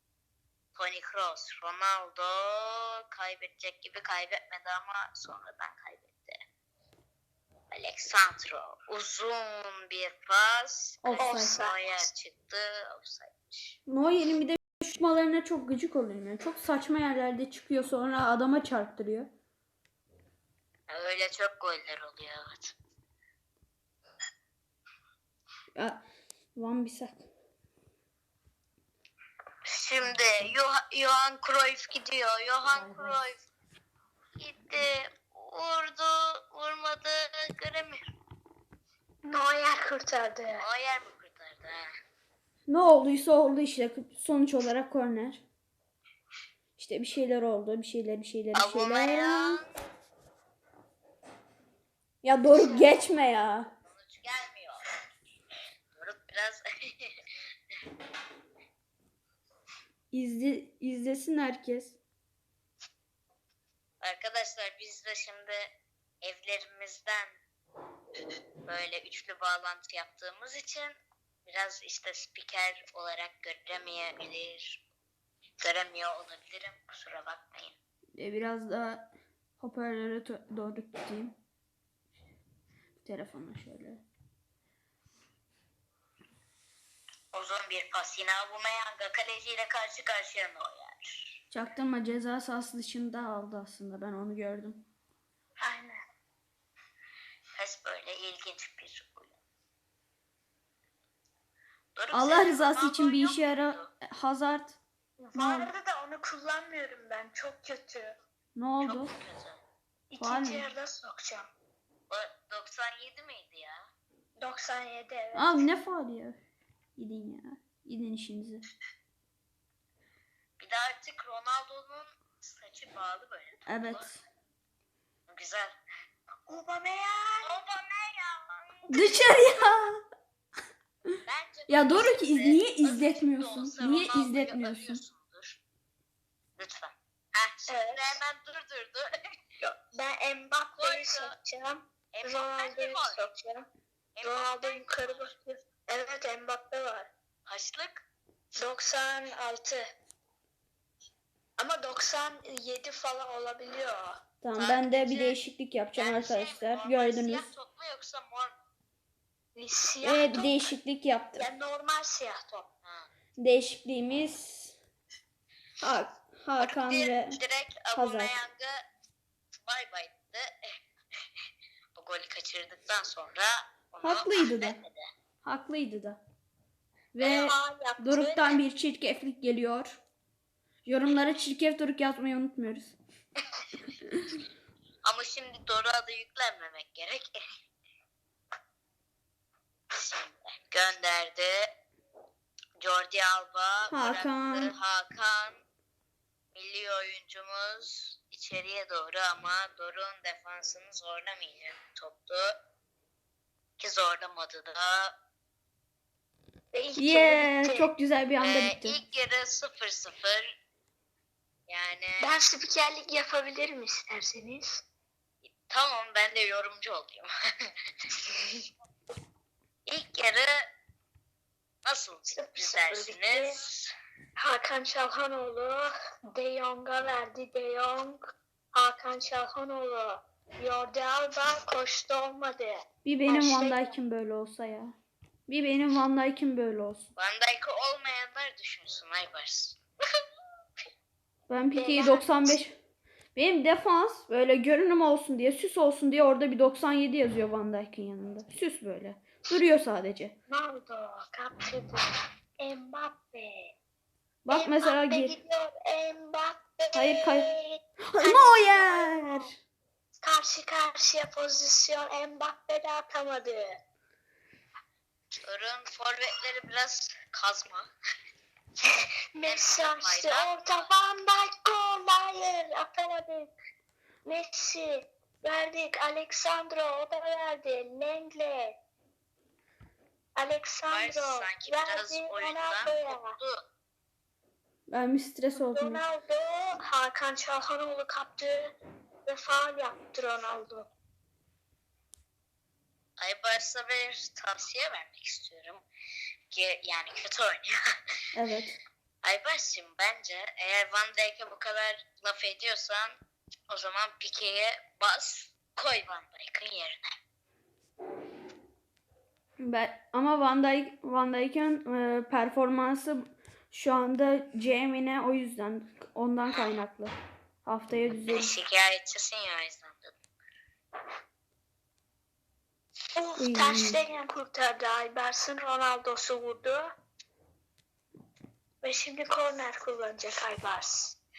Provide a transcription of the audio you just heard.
Toni Kroos. Ronaldo kaybedecek gibi kaybetmedi ama sonradan kaybetti. Alexandro. Uzun bir pas. Offside. Neuer çıktı. Offside. Neuer'in bir de şutmalarına çok gıcık oluyorum. Yani. Çok saçma yerlerde çıkıyor sonra adama çarptırıyor. Öyle çok goller oluyor evet. Van Bissaka. Şimdi Johan, Cruyff gidiyor. Johan Cruyff gitti. Vurdu. Vurmadı. Göremiyorum. Neuer kurtardı. Neuer mi kurtardı? Ne olduysa oldu işte. Sonuç olarak korner. İşte bir şeyler oldu. Bir şeyler bir şeyler bir şeyler. Ya doğru geçme ya. Sonuç gelmiyor. Doruk biraz İzle, izlesin herkes. Arkadaşlar biz de şimdi evlerimizden böyle üçlü bağlantı yaptığımız için biraz işte spiker olarak göremeyebilir. Göremiyor olabilirim. Kusura bakmayın. E, biraz daha hoparlöre doğru tutayım. Telefonla şöyle. Uzun bir pas yine Aubameyang'a kaleciyle karşı karşıya Neuer. Çaktırma ceza sahası dışında aldı aslında. Ben onu gördüm. Aynen. Pes böyle ilginç bir oyun. Doruk, Allah senin rızası için bir işe yok yara. muydu? E, Hazard. Vardı da onu kullanmıyorum ben. Çok kötü. Ne oldu? Çok kötü. Var İkinci yarıda sokacağım. O 97 miydi ya? 97 evet. Abi ne faal ya? Gidin ya. Gidin işinize. Bir de artık Ronaldo'nun saçı bağlı böyle. Evet. Güzel. Aubameyang. Aubameyang. Dışarıya. Bence Ya doğru ki iz- niye izletmiyorsun? Niye izletmiyorsun? Lütfen. Heh, şimdi Evet. hemen durdurdu. Ben Mbappe'yi sokacağım. Ronaldo'yu sokacağım. Ronaldo yukarı bakıyor. Evet Mbappe var. Kaçlık? 96. Ama 97 falan olabiliyor. Tamam ben de bir Sadece- değişiklik yapacağım Yani şey arkadaşlar. normal Gördünüz. Siyah top mu yoksa mor? Bir Siyah Evet bir top. değişiklik yaptım. Ya normal siyah top. Ha. Değişikliğimiz Ha- Hakan Bir ve direkt Hazard. Aubameyang'a bay bay dedi. o golü kaçırdıktan sonra onu Haklıydı da. Haklıydı da. Ve. Doruk'tan bir çirkeflik geliyor. Yorumlara çirkef Doruk yazmayı unutmuyoruz. Ama şimdi Doruk'a da yüklenmemek gerek. Şimdi gönderdi. Jordi Alba Hakan. bıraktı. Hakan milli oyuncumuz içeriye doğru ama Doruk'un defansını zorlamayacak toptu. Ki zorlamadı da. Ve ilk Yeah, bitti. çok güzel bir anda Ve bitti. ilk yarı 0-0. Yani Ben spikerlik yapabilirim isterseniz. Tamam ben de yorumcu olayım. İlk yarı nasıl dersiniz? Hakan Çalhanoğlu De Jong'a verdi. De Jong Hakan Çalhanoğlu Jordi Alba koştu olmadı. Bir benim Van. Dijk'im böyle olsa ya. Bir benim Van Dijk'im böyle olsun. Van Dijk'ı olmayanlar düşünsün Aybars. Ben Pique'yi Beyler. 95 benim defans böyle görünüm olsun diye süs olsun diye orada bir 97 yazıyor Van Dijk'in yanında. Süs böyle. Duruyor sadece. Ronaldo kaptırdı. Mbappe. Bak mesela Mbappe gir. gidiyor. Mbappe. Hayır, kay- Neuer. Karşı karşıya pozisyon Mbappe de atamadı. Örün forvetleri biraz kazma. Messi açtı. Orta Van Dijk gol. Hayır atamadık. Messi verdik. Alexandro o da verdi. Lengle. Alexandro sanki biraz verdi oyundan Ronaldo'ya. koptu. Ben bir stres oldum. Ronaldo Hakan Çalhanoğlu kaptı ve faul yaptı Ronaldo. Aybars'a bir tavsiye vermek istiyorum. Yani kötü oynuyor. Evet. Aybars'cığım bence eğer Van Dijk'e bu kadar laf ediyorsan o zaman Pique'ye bas koy Van Dijk'ın yerine. Ben, ama Van Dijk Van Dijk'in e, performansı şu anda Jamie'ne o yüzden ondan kaynaklı. Haftaya düzelir. şikayetçisin ya o yüzden dedim. Of Hmm. Ter Stegen kurtardı. Aybers'in Ronaldo'su vurdu. Ve şimdi korner kullanacak Aybers.